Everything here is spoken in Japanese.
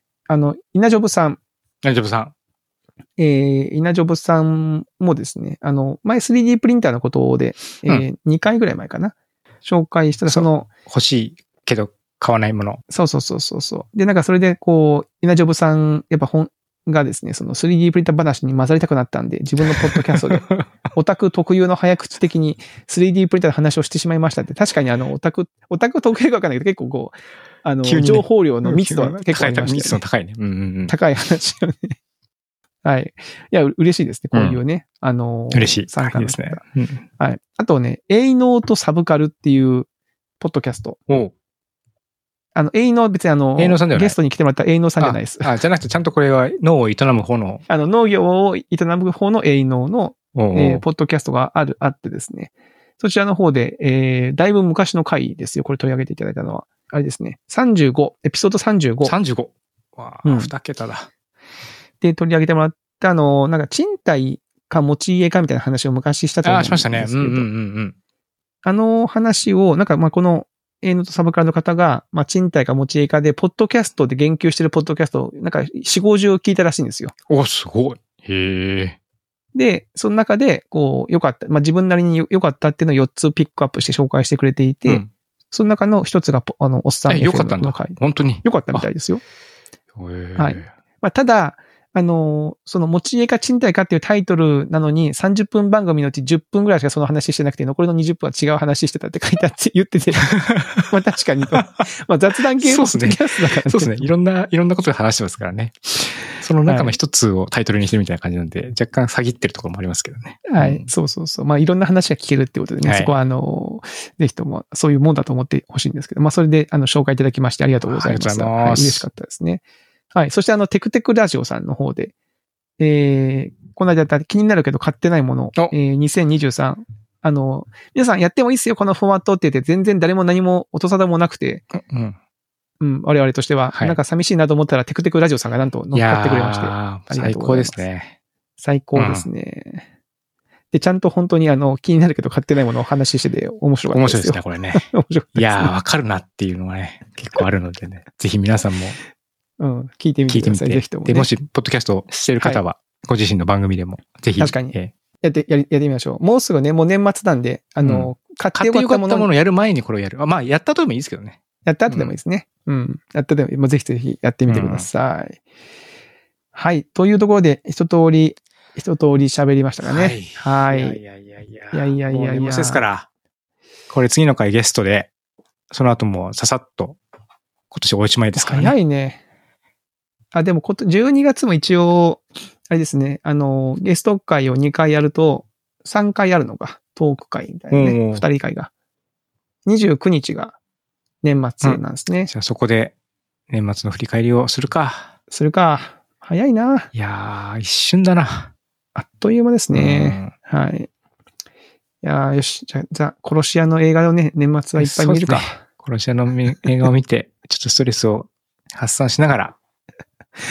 あの、稲ジョブさん、大丈夫さん。えー、稲ジョブさんもですね、あの、前 3D プリンターのことで、えー2回ぐらい前かな、紹介した、その、欲しいけど買わないもの。そうそうそうそうそう。で、なんかそれで、こう、稲ジョブさん、やっぱ本がですね、その 3D プリンター話に混ざりたくなったんで、自分のポッドキャス トで、オタク特有の早口的に 3D プリンターの話をしてしまいましたって、確かにあの、オタク、オタク特有かわかんないけど、結構こう、あの、急にね情報量の密度は結構ありましたよね密度の高いね。うんうんうん。高い話よね。はい。いや、う嬉しいですね。こういうね、あの、嬉しい。参い加いのですね。うんはい。あとね、営農とサブカルっていう、ポッドキャスト。おうあの、営農は別にあの、営農さんではないゲストに来てもらった営農さんじゃないです。あ、じゃなくてちゃんとこれは脳を営む方の。あの、農業を営む方の営農の、おうおうえーポッドキャストがある、あってですね。そちらの方で、えーだいぶ昔の回ですよ。これ取り上げていただいたのは。あれですね。35、エピソード35 35。わうんあ、二桁だ。で取り上げてもらった、あの、なんか賃貸か持ち家かみたいな話を昔したと思あうんあ、ですしけど。ましたね。うんうんうんあの話を、なんかまあこの、えーのとサブカルの方が、まあ賃貸か持ち家かで、ポッドキャストで言及してるポッドキャストを、なんか4、50聞いたらしいんですよ。うん。お、すごい。へえ。で、その中で、こう、良かった、まあ自分なりに良かったっていうのを4つピックアップして紹介してくれていて、うん、その中の一つがポ、あの、おっさんえ FM 良かったんだの回。本当に。良かったみたいですよ。は。はいまあ、ただ、あのーその持ち家か賃貸かっていうタイトルなのに、30分番組のうち10分ぐらいしかその話してなくて、残りの20分は違う話してたって書いてあって言 ってて、まあ確かにと。まあ雑談系のポッドキャストだから、そうですね。いろんな、いろんなことで話してますからね。その中はのい一つをタイトルにしてるみたいな感じなんで、若干詐欺ってるところもありますけどね。はい。そうそうそう。まあ、いろんな話が聞けるってことでね、はいそこは、あの、ぜひとも、そういうもんだと思ってほしいんですけど、まあ、それで、あの、紹介いただきましてありがとうございます。ありがとうございますは嬉しかったですね。はい。そして、あの、テクテクラジオさんの方で、えー、この間やった気になるけど買ってないものお、えー、2023、あの、皆さんやってもいいっすよ、このフォーマットって言って、全然誰も何も音沙汰もなくて、うん。うん、我々としては、はいなんか寂しいなと思ったら、テクテクラジオさんがなんと乗いっやかってくれまして。ーありが最とうご高ざいまですすね。最高ですね。で、ちゃんと本当にあの、気になるけど買ってないものをお話ししてて面白かった面で白いすですよ。ね、これね。面白かったですね。いやー、わかるなっていうのはね、結構あるので ね。ぜひ皆さんもうん、聞いてみ聞ていてくだみさて。い。ぜひとも、ね。で、もし、ポッドキャストをしてる方は、ご自身の番組でも、ぜひ。確かにえーやって、やりやってみましょう。もうすぐね、もう年末なんで、あの、買って買っよてかっよかたっもたのものをやる前にこれをやる。あまあ、やったとでもいいですけどね。やった後でもいいですね。うん。やったでも、もうぜひぜひやってみてください。はい。というところで、一通り、一通り喋りましたかね。はい。いやいやいやいいやいやいやいもうや年末ですから。これ次の回ゲストで、その後もささっと、今年おしまいですからね。早いね。あ、でもこと、12月も一応、あれですね、あの、ゲスト会を2回やると、3回あるのか、トーク会みたいなうんうね、ん2人会が。29日が年末なんですね。じゃあそこで、年末の振り返りをするか。するか。早いな。いやー、一瞬だな。あっという間ですね。はい。いやーよし。じゃあ、ザ・殺し屋の映画をね、年末はいっぱい見るか。そううん。殺し屋のみ映画を見て、ちょっとストレスを発散しながら、ね